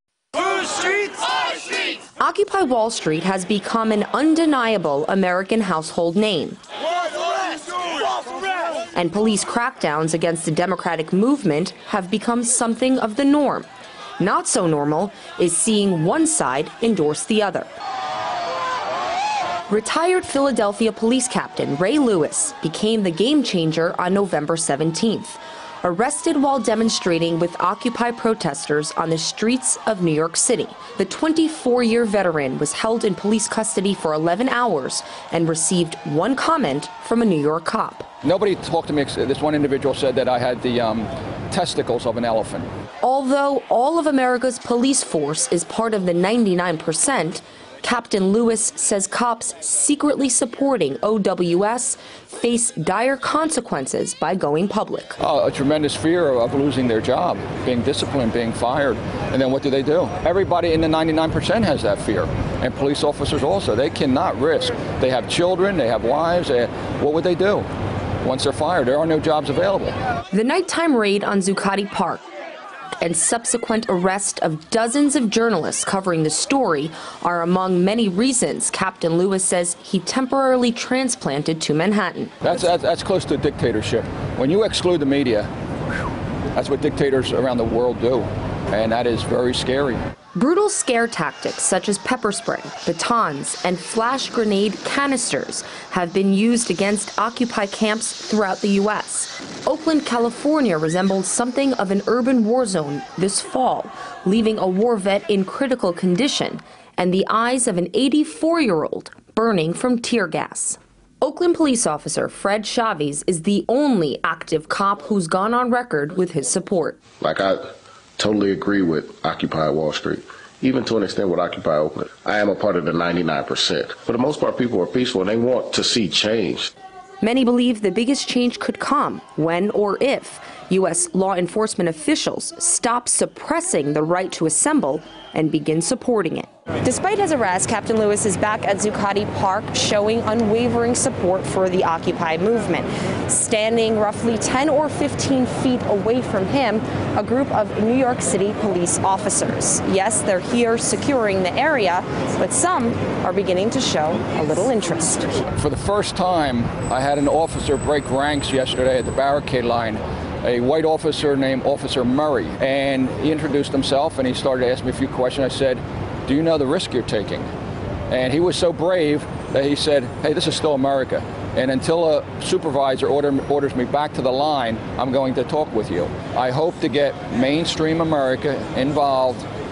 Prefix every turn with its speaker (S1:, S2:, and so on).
S1: Occupy Wall Street has become an undeniable American household name. And police crackdowns against the Democratic movement have become something of the norm. Not so normal is seeing one side endorse the other. Retired Philadelphia police captain Ray Lewis became the game changer on November 17th arrested while demonstrating with Occupy protesters on the streets of New York City. The 24 year veteran was held in police custody for 11 hours and received one comment from a New York cop.
S2: Nobody talked to me. This one individual said that I had the um, testicles of an elephant.
S1: Although all of America's police force is part of the 99 percent, Captain Lewis says cops secretly supporting OWS face dire consequences by going public.
S2: Oh, a tremendous fear of losing their job, being disciplined, being fired. And then what do they do? Everybody in the 99% has that fear. And police officers also. They cannot risk. They have children, they have wives. They, what would they do? Once they're fired, there are no jobs available.
S1: The nighttime raid on Zuccotti Park and subsequent arrest of dozens of journalists covering the story are among many reasons Captain Lewis says he temporarily transplanted to Manhattan.
S2: That's, that's, that's close to dictatorship. When you exclude the media, that's what dictators around the world do, and that is very scary.
S1: Brutal scare tactics such as pepper spray, batons, and flash grenade canisters have been used against Occupy camps throughout the U.S. Oakland, California resembled something of an urban war zone this fall, leaving a war vet in critical condition and the eyes of an 84 year old burning from tear gas. Oakland police officer Fred Chavez is the only active cop who's gone on record with his support.
S3: Like I totally agree with Occupy Wall Street, even to an extent with Occupy Oakland. I am a part of the 99%. For the most part, people are peaceful and they want to see change.
S1: Many believe the biggest change could come when or if U.S. law enforcement officials stop suppressing the right to assemble and begin supporting it. Despite his arrest, Captain Lewis is back at Zuccotti Park showing unwavering support for the Occupy movement. Standing roughly 10 or 15 feet away from him, a group of New York City police officers. Yes, they're here securing the area, but some are beginning to show a little interest.
S2: For the first time, I had an officer break ranks yesterday at the barricade line a white officer named Officer Murray. And he introduced himself and he started to ask me a few questions. I said, Do you know the risk you're taking? And he was so brave that he said, Hey, this is still America. And until a supervisor order, orders me back to the line, I'm going to talk with you. I hope to get mainstream America involved,